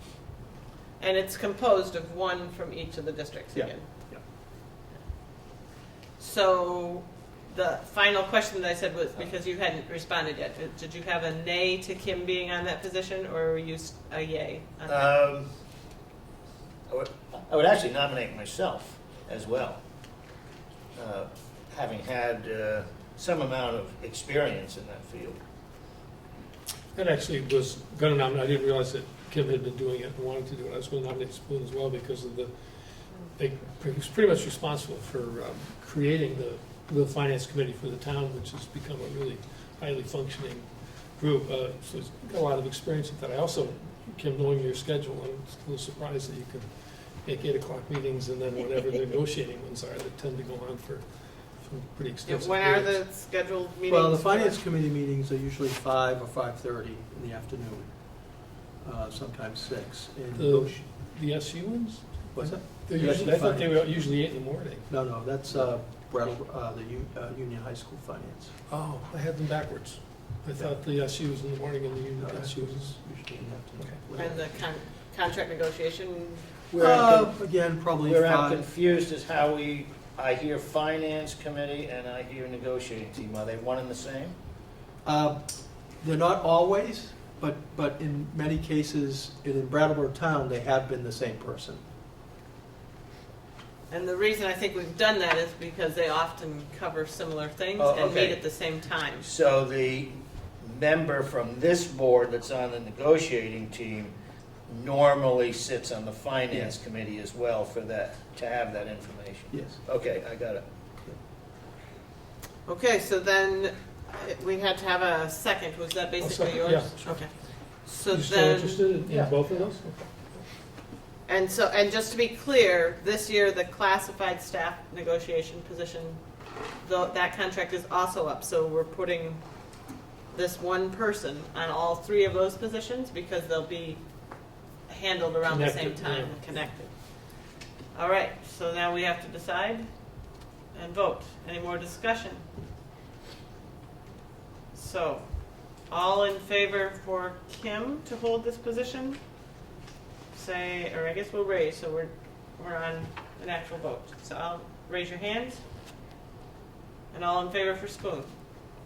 and it's composed of one from each of the districts Yeah, again. yeah. So, the final question that I said was, because you hadn't responded yet, did- did you have a nay to Kim being on that position, or were you s- a yay? on that? Um, I would, I would actually nominate myself as well, uh, having had uh, some amount of experience in that field. That actually was gonna nominate, I didn't realize that Kim had been doing it and wanted to do it. I was gonna nominate Spoon as well because of the, they, he was pretty much responsible for um, creating the, the finance committee for the town, which has become a really highly functioning group. Uh, So he's got a lot of experience with that. I also, Kim, knowing your schedule, I'm just a little surprised that you can make eight o'clock meetings and then whatever the negotiating ones are that tend to go on for, for pretty Yeah, extensive When are periods. the scheduled meetings? Well, the for- finance committee meetings are usually five or five-thirty in the afternoon, uh, sometimes six. And The- negoti- The SU ones? What's that? They're usually, I thought they were usually eight in the morning. No, no, that's uh, Brattle, uh, the U- uh, Union High School Finance. Oh, I had them backwards. I thought the SU was in the morning and the No, union that's SU was. usually in the And afternoon. the con- contract negotiation, We're, Uh, I'm con- Again, probably we're I'm five. confused as how we, I hear finance committee and I hear negotiating team. Are they one and the same? Uh, They're not always, but, but in many cases, and in Brattleboro Town, they have been the same person. and the reason I think we've done that is because they often cover similar things Oh, and meet okay. at the same time. So the member from this board that's on the negotiating team normally sits on the finance committee as well for that, to have that information. Yes. Okay, I got it. Okay, so then uh, we had to have a second, was that basically second, yours? yeah, sure. Okay. So You still then, interested in- in both of those? and so, and just to be clear, this year, the classified staff negotiation position, though, that contract is also up, so we're putting this one person on all three of those positions because they'll be handled around the same Connected, time, yeah. connected. All right, so now we have to decide and vote. Any more discussion? So, all in favor for Kim to hold this position? Say, or I guess we'll raise, so we're, we're on an actual vote. So I'll raise your hands. And all in favor for Spoon?